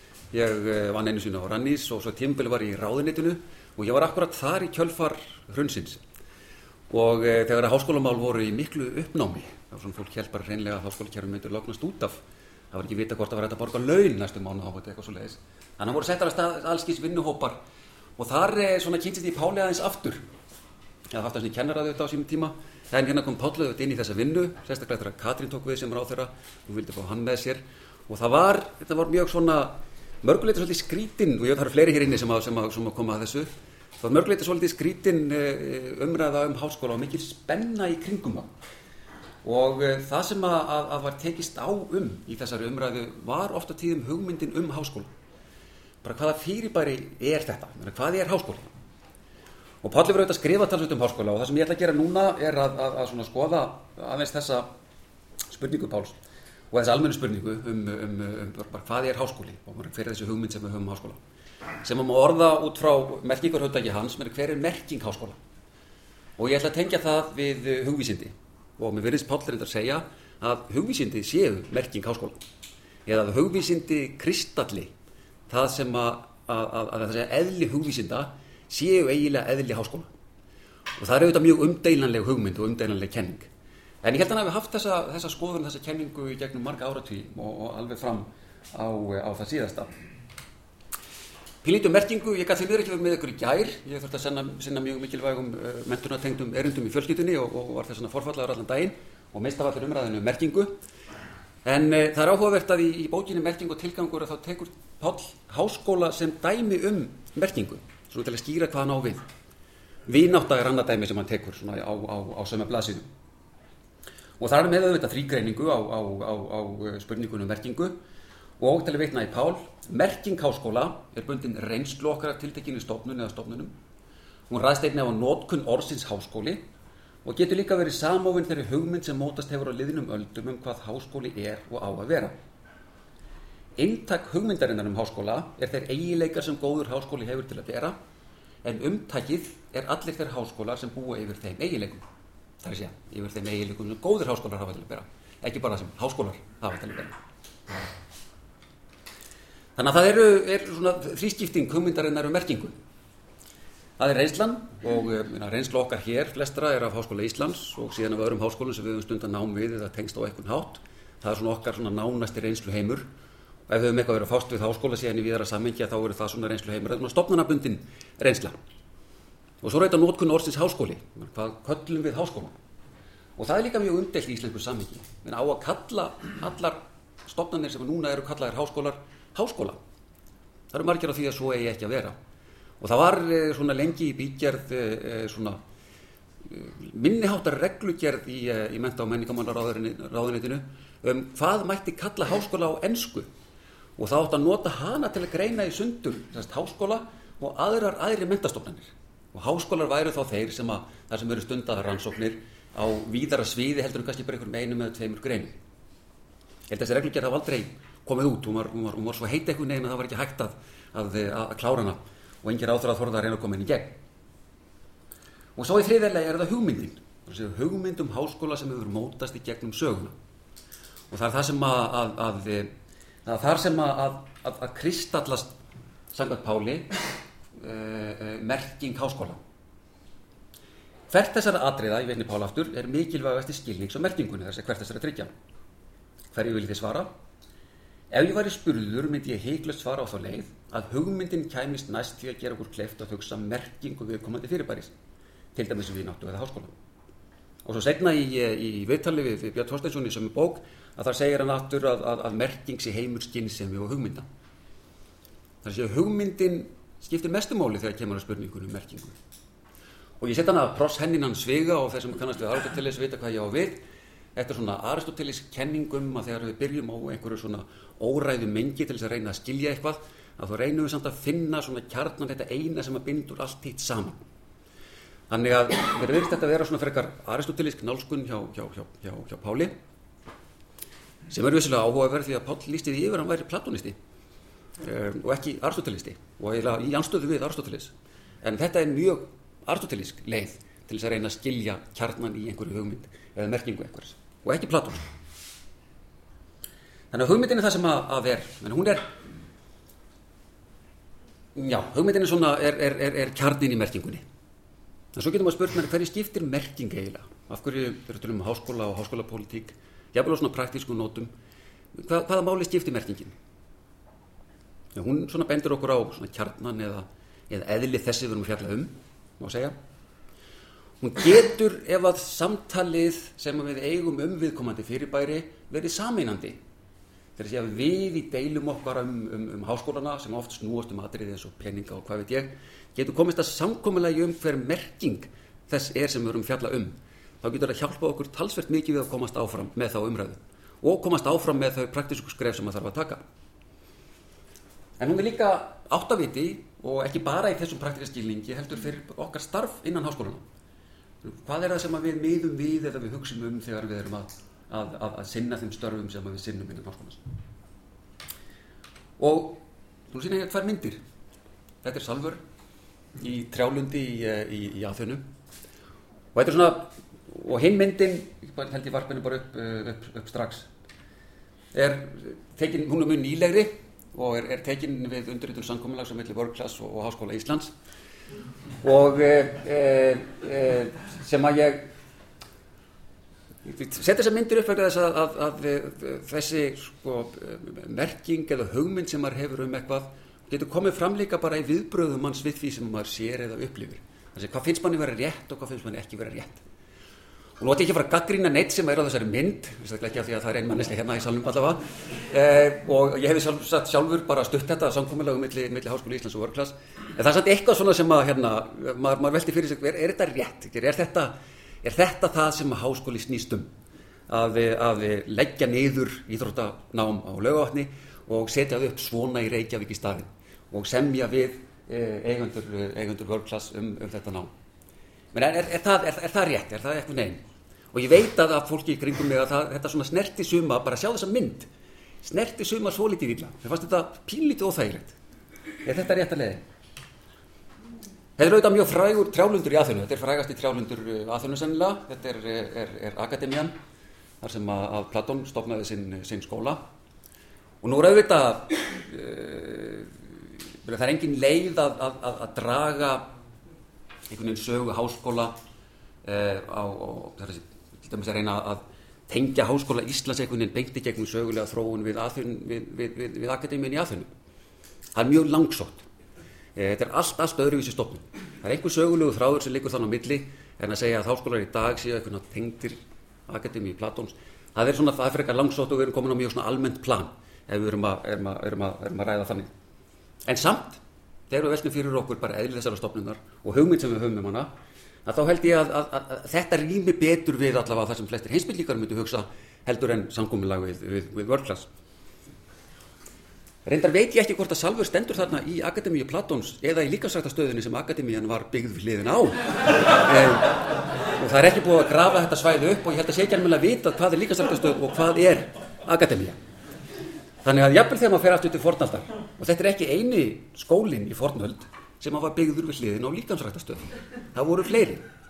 Ég eh, vann einu sína á Rannís og svo tímbili var ég í ráðunitinu og ég var akkurat þar í kjölfar hrunsins. Og eh, þegar að háskólamál voru í miklu uppnámi, þá var svona fólk bara hreinlega að háskólakerfum myndur lognast út af. Það var ekki vita hvort það var hægt að borga laun næstu mánu á þetta eitthvað svo leiðis. Þannig að voru settar að stað allskins vinnuhópar og þar eh, svona kynntist ég Páli aðeins aftur. Ég hafði haft sem ég kennaraði þetta á sínum tíma en hérna kom Páll auðvitað inn í þessa vinnu sérstaklega þegar Katrín tók við sem ráð þeirra og vildi fá hann með sér. Og það var, þetta var mjög svona mörguleiti svolítið skrítin og ég veit það eru fleiri hér inni sem að, sem að, sem að koma að þessu. Það var mörguleiti svolítið skrítin eh, umræða um háskóla og mikil spenna í kringum það og eh, það sem að, að var tekist á um í þessari umræðu var ofta tíðum hugmyndin um háskóla. Bara hvaða fyrirbæri er þetta, hvað er háskóla Og Páll hefur auðvitað skrifað talsveit um háskóla og það sem ég ætla að gera núna er að, að, að skoða aðeins þessa spurningu Páls og þessa almennu spurningu um, um, um, um hvað er háskóli og hver er þessi hugmynd sem við höfum um háskóla. Sem að maður orða út frá merkingarhundagi hans, hver er merking háskóla? Og ég ætla að tengja það við hugvísindi og mér verðist Páll reyndar að segja að hugvísindi séu merking háskóla eða að hugvísindi kristalli það sem að, að segja eðli hugvísinda séu eiginlega eðli háskóla. Og það er auðvitað mjög umdeilanleg hugmynd og umdeilanleg kenning. En ég held að hann hefði haft þessa, þessa skoðun þessa kenningu í gegnum marga áratví og, og alveg fram á, á það síðasta. Pílítum merkingu, ég gæti mér ekki verið með ykkur í gær. Ég þurfti að senna, senna mjög mikilvægum uh, mentunartengdum erindum í fjölskytunni og, og var þess að forfallaður allan daginn og meist af allir umræðinu um merkingu. En uh, það er áhugavert að í, í bókinu merkingu og tilgangur að þá tekur Páll háskóla sem dæmi um merkingu svona til að skýra hvað hann á við. Vinátt er annað dæmi sem hann tekur svona á, á, á sömu blaðsíðu. Og það er með auðvitað þrýgreiningu á, á spurningunum merkingu. Og til að veitna í Pál merking háskóla er bundin reynslu okkar tiltekinu stofnun eða stofnunum. Hún ræðst einnig á nótkunn orðsins háskóli og getur líka verið samofinn þeirri hugmynd sem mótast hefur á liðnum öldum um hvað háskóli er og á að vera Inntak hugmyndarinnar um háskóla er þeir eigileikar sem góður háskóli hefur til að vera en umtakið er allir þeir háskólar sem búa yfir þeim eigileikum. Það er að segja, yfir þeim eigileikum sem góður háskólar hafa til að vera, ekki bara sem háskólar hafa til að vera. Þannig að það eru, er svona þrískipting hugmyndarinnar um merkingu. Það er reynslan og minna, reynsla okkar hér flestra er af Háskóla Íslands og síðan af öðrum háskólum sem við höfum stundan nám við eða tengst á ekkun hátt. Það er svona okkar svona nánasti reynslu heimur og ef við höfum eitthvað verið að fást við háskóla síðan í viðara samengja þá eru það svona reynslu heimur, það er svona stopnarnabundin reynsla. Og svo þetta nótkunn orðsins háskóli, hvað köllum við háskóla? Og það er líka mjög umdelt í íslensku samhengi, en á að kalla allar stopnarnir sem núna eru kallaðir háskólar, háskóla. Það eru margir á því að svo eigi ekki að vera. Og það var eh, svona lengi í bígerð eh, svona eh, minniháttar reglugerð í, í menta og menningamannaráðunitinu um hvað mætti kalla háskóla á ennsku og þá átt að nota hana til að greina í sundur þessast háskóla og aðrar aðri mentastofnanir og háskólar væru þá þeir sem að þar sem eru stundar rannsóknir á víðara sviði heldur en kannski bara einhverjum einum eða tveimur greinu ég held að þessi reglugjörð hafa aldrei komið út. Hún var, hún var, hún var svo heit eitthvað neginn að það var ekki hægt að, að, að, að klára hana. Og engin áþur að þorða að reyna að koma inn í gegn. Og svo í þriðverlega er það hugmyndin. Hugmyndum háskóla sem hefur mótast í gegnum söguna. Og það er það sem að það er þar sem að, að, að kristallast sangat Páli uh, merking háskóla. Hvert þessara atriða, ég veitni Pála aftur er mikilvægast í skilnings og merkingunni þess að hvert þessara tryggja hverju vil þið svara? Ef ég væri spurður myndi ég heiklust svara á þá leið að hugmyndin kæmist næst því að gera okkur kleift að hugsa merkingu viðkomandi fyrirbæris til dæmis við náttu eða háskóla. Og svo segna í, í viðtali við, Björn Þorsteinssoni sem er bók að þar segir hann aftur að, að, að merking sé heimur skinnsemi og hugmynda. Það sé að hugmyndin skiptir mestumáli þegar kemur að spurningunum merkingu. Og ég setja hann að pross hennin hann svega og þeir sem kannast við Aristoteles vita hvað ég á við. Þetta er svona Aristoteles kenningum að þegar við byrjum á einhverju svona óræðu mengi til þess að reyna að skilja eitthvað að þá reynum við samt að finna svona kjarnan þetta eina sem að bindur allt hitt saman. Þannig að verður þetta að vera svona frekar aristotelisk nálskun hjá, hjá, hjá, hjá Páli sem er vissilega áhugaverð því að Pál lísti því yfir hann væri platonisti um, og ekki aristotelisti og í anstöðu við aristotelis en þetta er mjög aristotelisk leið til þess að reyna að skilja kjarnan í einhverju hugmynd eða merkingu einhvers og ekki Platón. Þannig að hugmyndin er það sem að, að er en hún er já, hugmyndin er svona er, er, er, er kjarnin í merkingunni. En svo getur maður spurt mér hverju skiptir merking eiginlega? Af hverju eru til um háskóla og háskólapolítík jáfnvel á svona praktísku nótum. Hvað, hvaða máli skiptir merkingin? Já, hún svona bendur okkur á svona kjarnan eða, eða eðli þessi við erum að fjalla um má segja. Hún getur ef að samtalið sem við eigum um viðkomandi fyrirbæri verið sameinandi. Þegar sé að við í deilum okkar um, um, um háskólana sem oft snúast um atriði eins og peninga og hvað veit ég getur komist að samkominlega um hver merking þess er sem við erum fjalla um þá getur það hjálpa okkur talsvert mikið við að komast áfram með þá umræðu og komast áfram með þau praktísku skref sem maður þarf að taka. En hún er líka áttaviti og ekki bara í þessum praktíska skilningi heldur fyrir okkar starf innan háskólana hvað er það sem við miðum við eða við hugsim um þegar við erum að, að, að, að sinna þeim störfum sem við sinnum innan háskólas og þú sína hér tvær myndir. Þetta er Salfur í trjálundi í, í, í aðþönum og þetta er svona og hinn myndin, held ég varpinu bara upp, upp, upp strax er tekin, hún er mjög nýlegri og er, er tekin við undirritun samkominlag sem heitir Vörgklass og, og Háskóla Íslands. Og e, e, sem að ég setja þessa myndir upp þess að, að, að þessi sko, merking eða hugmynd sem maður hefur um eitthvað getur komið fram líka bara í viðbröðum manns við því sem maður sér eða upplifir. Þannig að hvað finnst manni vera rétt og hvað finnst manni ekki vera rétt og nú ætti ég ekki að fara að gaggrína neitt sem er á þessari mynd ekki af því að það er einmannislega hérna í salnum allavega eh, og ég hefði sjálf, satt sjálfur bara stutt þetta samkominnlega milli, milli Háskóli Íslands og Vörglas en það er satt eitthvað svona sem að hérna, maður, maður veldi fyrir sig, er, er þetta rétt? Er þetta, er þetta það sem að Háskóli snýst um? Að, að leggja niður íþróttanám á lögavatni og setja upp svona í Reykjavík í staðin og semja við eh, eigendur, eigendur Vörglas um, um þetta nám. Men er, er það rétt? Er það eitthvað neyn? Og ég veit að að fólki í kringum mig að það, þetta svona snerti suma, bara sjá þessa mynd. Snerti suma svo litið illa. Þeir fannst þetta pínlítið óþægilegt. Er þetta rétt að leiði? Þetta er auðvitað mjög frægur trjálundur í aðþjónu, þetta er frægast í trjálundur aðþjónu sennilega, þetta er, er, er Akademian, þar sem að, að Platón stofnaði sinn, sinn skóla. Og nú er auðvitað uh, það er engin leið að, að, að draga einhvern veginn sögu háskóla uh, á, á þessi til dæmis að reyna að tengja háskóla Íslands einhvern veginn beinti gegnum sögulega þróun við, við, við, við akademíun í aðfjörnum. Það er mjög langsótt. E, þetta er allt, allt öðruvísi stofnum. Það er einhver sögulegu þráður sem liggur þannig á milli en að segja að háskólar í dag séu eitthvað tengtir akademíu í Platóns. Það er svona, það fyrir eitthvað langsótt og við erum komin á mjög svona almennt plan ef við erum að, erum að, erum að, erum að ræða þannig. En samt, þegar við veltum fyrir okkur bara eðli þessara stofnunar og hugmynd sem við höfum um hana, að þá held ég að, að, að, að þetta rými betur við allavega það sem flestir heimsbyllíkar myndu hugsa heldur en samgómiðlag við, við, við vörklass. Reyndar veit ég ekki hvort að Salfur stendur þarna í Akademíu Platóns eða í líkasrættastöðinni sem Akademían var byggð við hliðin á. Um, og það er ekki búið að grafa þetta svæði upp og ég held að sé ekki alveg að vita hvað er líkasrættastöð og hvað er Akademíja. Þannig að jafnvel þegar maður fer aftur til fornaldar og þetta er ekki eini skólinn í fornöld sem var byggður við hliðin á líkansrættastöðum. Það voru fleiri.